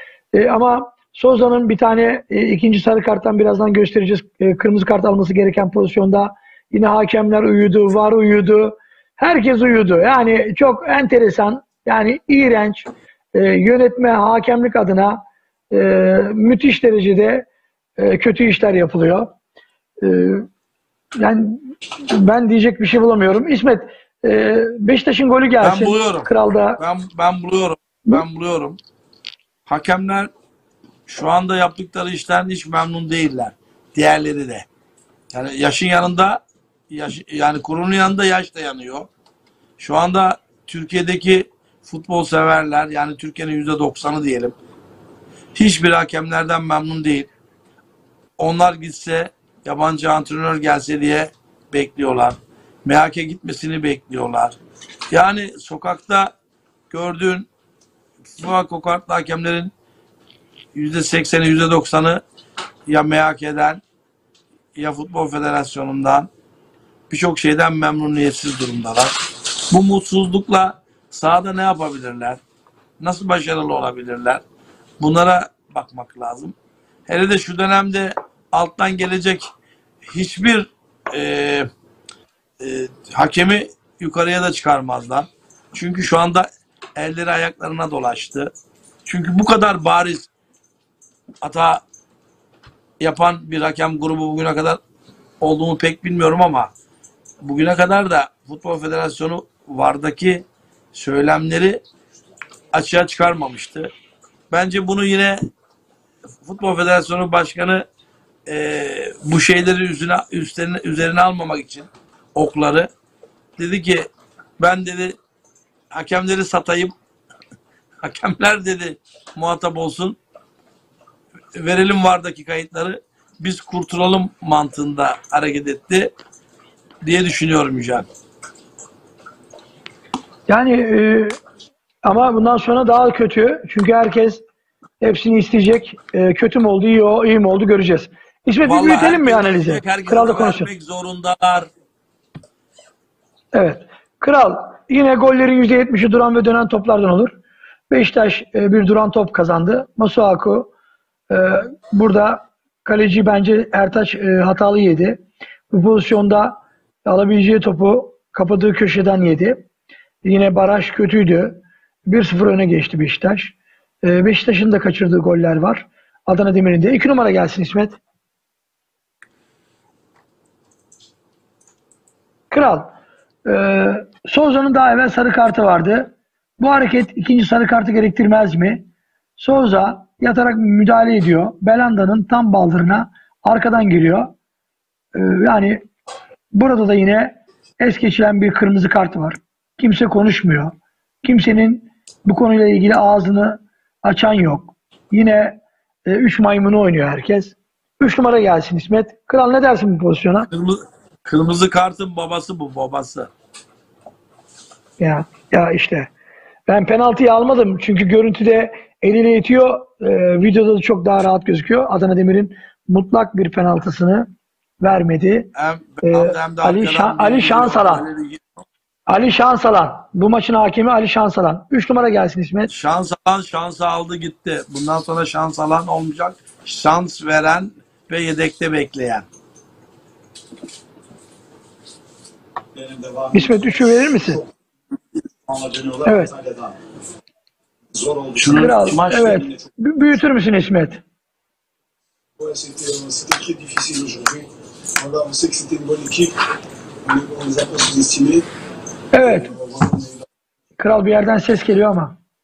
E, ama Soza'nın bir tane e, ikinci sarı karttan birazdan göstereceğiz. E, kırmızı kart alması gereken pozisyonda yine hakemler uyudu, var uyudu. Herkes uyudu. Yani çok enteresan, yani iğrenç e, yönetme, hakemlik adına e, müthiş derecede e, kötü işler yapılıyor. E, yani ben diyecek bir şey bulamıyorum. İsmet, e, Beşiktaş'ın golü gelsin. Ben buluyorum. Kral'da Ben ben buluyorum. Ben buluyorum. Hakemler şu anda yaptıkları işten hiç memnun değiller. Diğerleri de. Yani yaşın yanında yaş, yani kurunun yanında yaş da yanıyor. Şu anda Türkiye'deki futbol severler yani Türkiye'nin yüzde doksanı diyelim. Hiçbir hakemlerden memnun değil. Onlar gitse yabancı antrenör gelse diye bekliyorlar. MHK gitmesini bekliyorlar. Yani sokakta gördüğün FIFA kokartlı hakemlerin %80'i %90'ı ya MHK'den ya Futbol Federasyonu'ndan birçok şeyden memnuniyetsiz durumdalar. Bu mutsuzlukla sahada ne yapabilirler? Nasıl başarılı olabilirler? Bunlara bakmak lazım. Hele de şu dönemde alttan gelecek hiçbir e, e, hakemi yukarıya da çıkarmazlar. Çünkü şu anda elleri ayaklarına dolaştı. Çünkü bu kadar bariz hata yapan bir hakem grubu bugüne kadar olduğunu pek bilmiyorum ama bugüne kadar da Futbol Federasyonu vardaki söylemleri açığa çıkarmamıştı. Bence bunu yine Futbol Federasyonu Başkanı e, bu şeyleri üzerine, üstlerine, üzerine almamak için okları dedi ki ben dedi hakemleri satayım hakemler dedi muhatap olsun verelim vardaki kayıtları biz kurtulalım mantığında hareket etti diye düşünüyorum Yücel. Yani e, ama bundan sonra daha kötü. Çünkü herkes hepsini isteyecek. E, kötü mü oldu, iyi, o- iyi mi oldu göreceğiz. İsmet bir büyütelim mi analizi? diyecek, herkese Kral da de konuşsun. vermek zorundalar. Evet. Kral yine gollerin %70'i duran ve dönen toplardan olur. Beşiktaş e, bir duran top kazandı. Masuaku e, burada kaleci bence Ertaç e, hatalı yedi. Bu pozisyonda alabileceği topu kapadığı köşeden yedi. Yine baraj kötüydü. 1-0 öne geçti Beşiktaş. Ee, Beşiktaş'ın da kaçırdığı goller var. Adana Demir'in de. 2 numara gelsin İsmet. Kral. Ee, Souza'nın daha evvel sarı kartı vardı. Bu hareket ikinci sarı kartı gerektirmez mi? Souza yatarak müdahale ediyor. Belanda'nın tam baldırına arkadan giriyor. Ee, yani burada da yine es geçilen bir kırmızı kart var. Kimse konuşmuyor. Kimsenin bu konuyla ilgili ağzını açan yok. Yine 3 maymunu oynuyor herkes. 3 numara gelsin İsmet. Kral ne dersin bu pozisyona? Kırmızı, kırmızı kartın babası bu babası. Ya, ya işte. Ben penaltıyı almadım. Çünkü görüntüde eliyle itiyor. Ee, videoda da çok daha rahat gözüküyor. Adana Demir'in mutlak bir penaltısını vermedi. Hem, Ee, hem de Ali Şan- Ali Şansalan. Ali Şansalan. Bu maçın hakemi Ali Şansalan. 3 numara gelsin İsmet. Şans alan şans aldı gitti. Bundan sonra şans alan olmayacak. Şans veren ve yedekte bekleyen. İsmet 3'ü verir misin? Evet. Zor oldu. Şunu- Kral. maç Evet. B- büyütür müsün İsmet? C'était c'était très difficile aujourd'hui. Voilà, on sait que c'était une bonne équipe. On, les- on les a pas sous-estimés. Evet. Kral bir yerden ses geliyor ama.